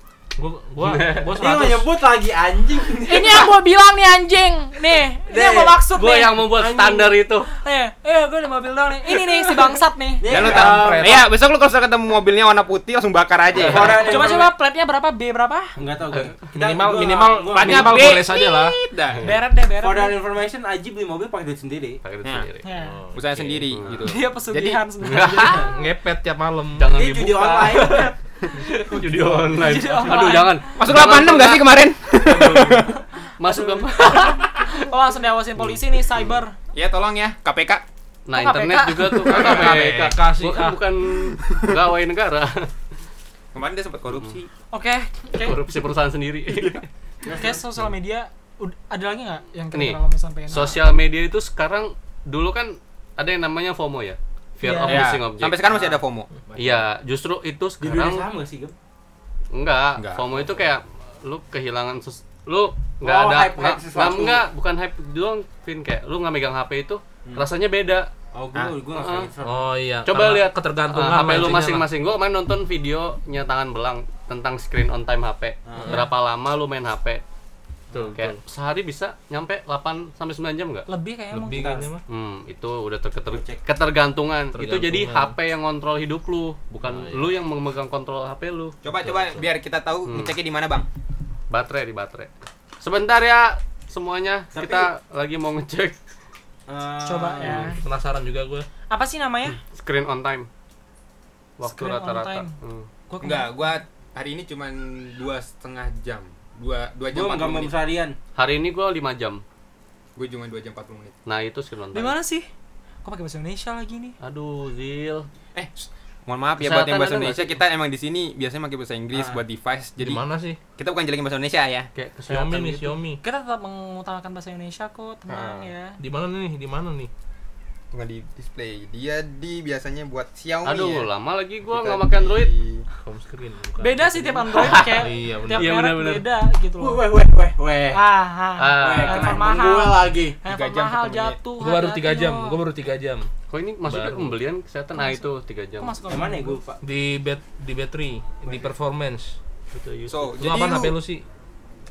Gua gua gua dia 100. nggak nyebut lagi anjing Ini yang gue bilang nih anjing, nih ini yang gue maksud gue nih. yang membuat standar itu Eh, eh gue di mobil doang nih. Ini nih si bangsat nih. Dia dan lu nggak- tau iya besok lu kalau sudah ketemu mobilnya warna putih langsung bakar aja ya Iya, Korea Coba dan Indonesia. coba platnya berapa? B berapa? Enggak tahu gue. Minimal minimal minimal B. boleh saja lah. dah Iya. Beret deh, beret. For deh. that information, Aji beli mobil pakai duit sendiri. pakai duit Nah. sendiri Ya. Oh, usahanya oke. sendiri Hmm. gitu Dia pesugihan sebenarnya. Ngepet tiap malam. jangan Dia judi dibuka online. judi online Judi online. Nah, aduh jangan masuk Jangan 86 enggak sih kemarin masuk gam Oh, langsung diawasin polisi nih cyber. ya tolong ya KPK nah Kok internet KPK? juga tuh kan KPK Kasih, Gua kan ah. bukan pegawai negara kemarin dia sempat korupsi Oke, oke. korupsi perusahaan sendiri Oke, sosial media ud- ada lagi nggak yang Nih, kira-kira lo mau sampein? sosial media itu sekarang dulu kan ada yang namanya FOMO ya fear Iya. of ya missing object sampai sekarang masih ada FOMO iya justru itu Di dunia sekarang saham nggak sih, Gem? enggak, Enggak. FOMO itu kayak lu kehilangan ses- lu nggak Oh, ada hype-hype nggak sesuatu. nggak- nggak, bukan hype doang Vin kayak lu nggak megang HP itu Hmm. rasanya beda Oh, gue gue nggak Ah. kayak gitu. Oh iya. coba Karena lihat ketergantungan ah, HP lu mancingnya masing-masing gua kemarin nonton videonya tangan belang tentang screen on time HP Ah. berapa lama lu main HP tuh kayak sehari bisa nyampe 8 sampai 9 jam nggak lebih kayaknya lebih mungkin. kayaknya mah. Hmm, itu udah ter- keter- Cek. ketergantungan. Itu Tergantungan. Oh, iya. jadi HP yang ngontrol hidup lu, bukan lu yang memegang kontrol HP lu. coba coba biar kita tahu ngeceknya di mana bang Baterai di baterai. Sebentar ya semuanya, Tapi- kita lagi mau ngecek Eh, Coba Nah, ya. iya. Iya, Penasaran juga gue. Apa sih namanya? screen on time. Waktu Screen on rata-rata. time. Hmm. Gua kemarin- enggak gua hari ini cuman dua setengah jam dua dua Gue jam nggak empat mau menit seharian. Hari ini gua 5 jam. gue cuma dua jam empat puluh menit Nah, itu screen on Di time. mana sih? Kok pakai bahasa Indonesia lagi nih? Aduh, Zil. eh shh, mohon maaf ya Kesehatan buat yang bahasa ada nggak Indonesia sih? kita emang di sini biasanya pakai bahasa Inggris buat device Jadi jadi mana sih? kita bukan jelekin bahasa Indonesia ya Kayak kesehatan Xiaomi nih, gitu. Xiaomi. Kita tetap mengutamakan bahasa Indonesia kok, tenang ya. Di mana nih? Di mana nih? bukan di display dia di biasanya buat Oh, Xiaomi Aduh, iya. ya. lama lagi Bukan gua nggak makan di- Android. Home screen. bukan. Beda sih tiap Android kayak Iya, bener. tiap Iya, merek bener-bener. beda gitu Weh, loh. weh, weh, weh, weh. Ah, ah. Ah. Weh, handphone Eh, kena mahal. gue lagi. handphone jam mahal ketemu dia. jatuh. Gua baru 3 hati-hati jam. lo. Gua baru 3 jam. Kok ini masuknya Baru. pembelian kesehatan? Nah, itu 3 jam. Kok masuk Yang mana ya gue lupa? Di bat di battery, di performance. so Lu jadi apa lu, HP lu sih?